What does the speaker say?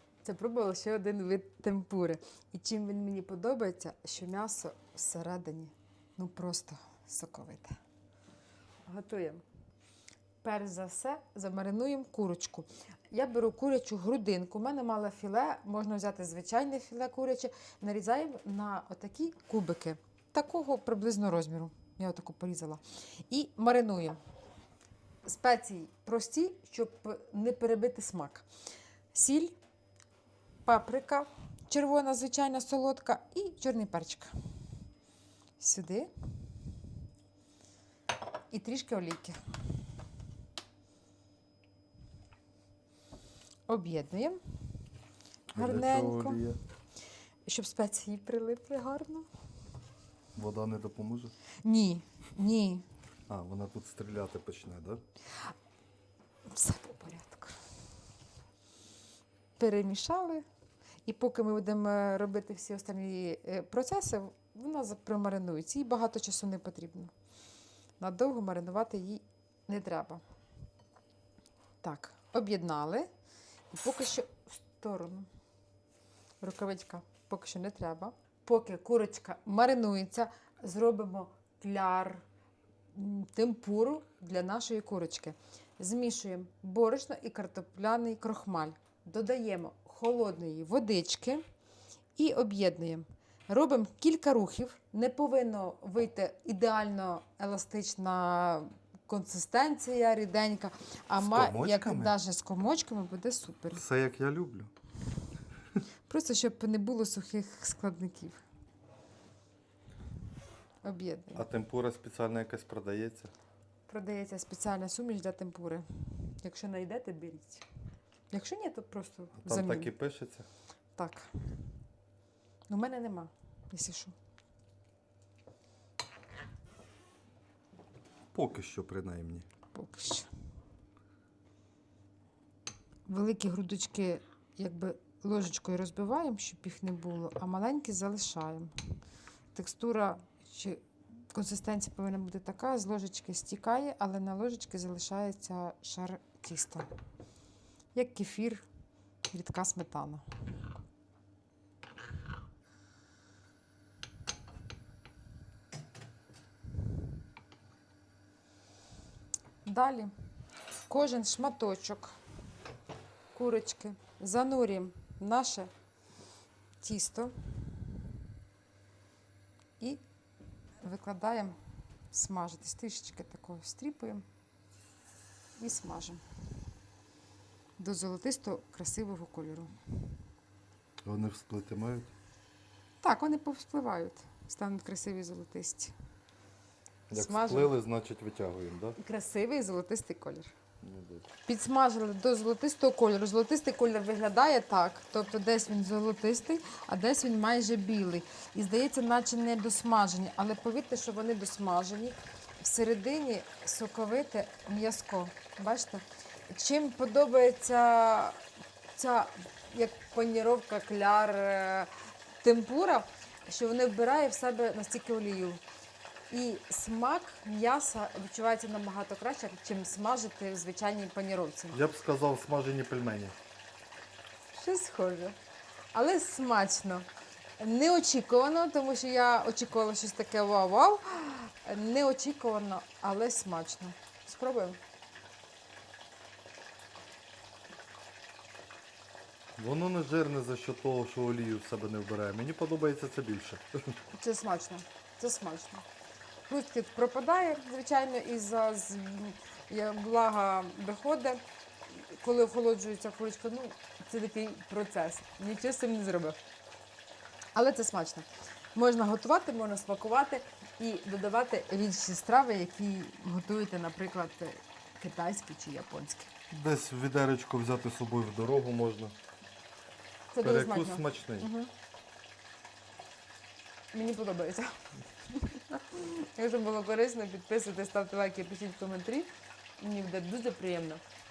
Це пробувала ще один вид темпури. І чим він мені подобається, що м'ясо всередині ну просто соковите. Готуємо. Перш за все, замаринуємо курочку. Я беру курячу грудинку. У мене мало філе, можна взяти звичайне філе куряче. Нарізаємо на отакі кубики, такого приблизно розміру. Я отаку порізала. І маринуємо. Спеції прості, щоб не перебити смак. Сіль, паприка, червона, звичайна солодка і чорний перчик. Сюди. І трішки олійки. Об'єднуємо гарненько, щоб спеції прилипли гарно. Вода не допоможе? Ні, ні, А, вона тут стріляти почне, так? Да? все по порядку. Перемішали. І поки ми будемо робити всі останні е, процеси, вона промаринується. Їй багато часу не потрібно. Надовго маринувати їй не треба. Так, об'єднали. І поки що в сторону. Рукавичка поки що не треба. Поки курочка маринується, зробимо кляр, темпуру для нашої курочки. Змішуємо борошно і картопляний крохмаль. Додаємо холодної водички і об'єднуємо. Робимо кілька рухів. Не повинно вийти ідеально еластична консистенція, ріденька, а З ма, як комочками? навіть з комочками буде супер. Все як я люблю. Просто щоб не було сухих складників. Об'єднуємо. А темпура спеціальна якась продається. Продається спеціальна суміш для темпури. Якщо знайдете, беріть. Якщо ні, то просто Там замін. так і пишеться. Так. У мене нема, якщо що. Поки що, принаймні. Поки що. Великі грудочки якби ложечкою розбиваємо, щоб їх не було, а маленькі залишаємо. Текстура чи консистенція повинна бути така, з ложечки стікає, але на ложечки залишається шар тіста. Як кефір, рідка сметана. Далі кожен шматочок курочки занурюємо наше тісто і викладаємо смажитись. Трішечки такого стріпуємо і смажимо до золотисто красивого кольору. Вони всплити мають. Так, вони повспливають, стануть красиві золотисті. Як всплили, значить витягуємо, так? Да? Красивий золотистий колір. Підсмажили до золотистого кольору. Золотистий колір виглядає так, тобто десь він золотистий, а десь він майже білий. І здається, наче не досмажені. Але повірте, що вони досмажені. Всередині соковите м'язко. Бачите? Чим подобається ця як паніровка, кляр, е, темпура, що вони вбирає в себе настільки олію. І смак м'яса відчувається набагато краще, ніж смажити в звичайній паніровці. Я б сказав смажені пельмені. Щось схоже. Але смачно. Неочікувано, тому що я очікувала щось таке вау-вау. Неочікувано, але смачно. Спробуємо. Воно не жирне за що того, що олію в себе не вбирає. Мені подобається це більше. Це смачно. Це смачно. Хрусткіт пропадає, звичайно, із-за з- я- доходить. Коли охолоджується курочка, ну, це такий процес. Нічого з цим не зробив. Але це смачно. Можна готувати, можна смакувати і додавати інші страви, які готуєте, наприклад, китайські чи японські. Десь відеречко взяти з собою в дорогу можна. Це дуже Перекус смачно. смачний. Мгм. Мені подобається. Якщо було корисно, підписуйтесь, ставте лайки, пишіть коментарі. Мені буде дуже приємно.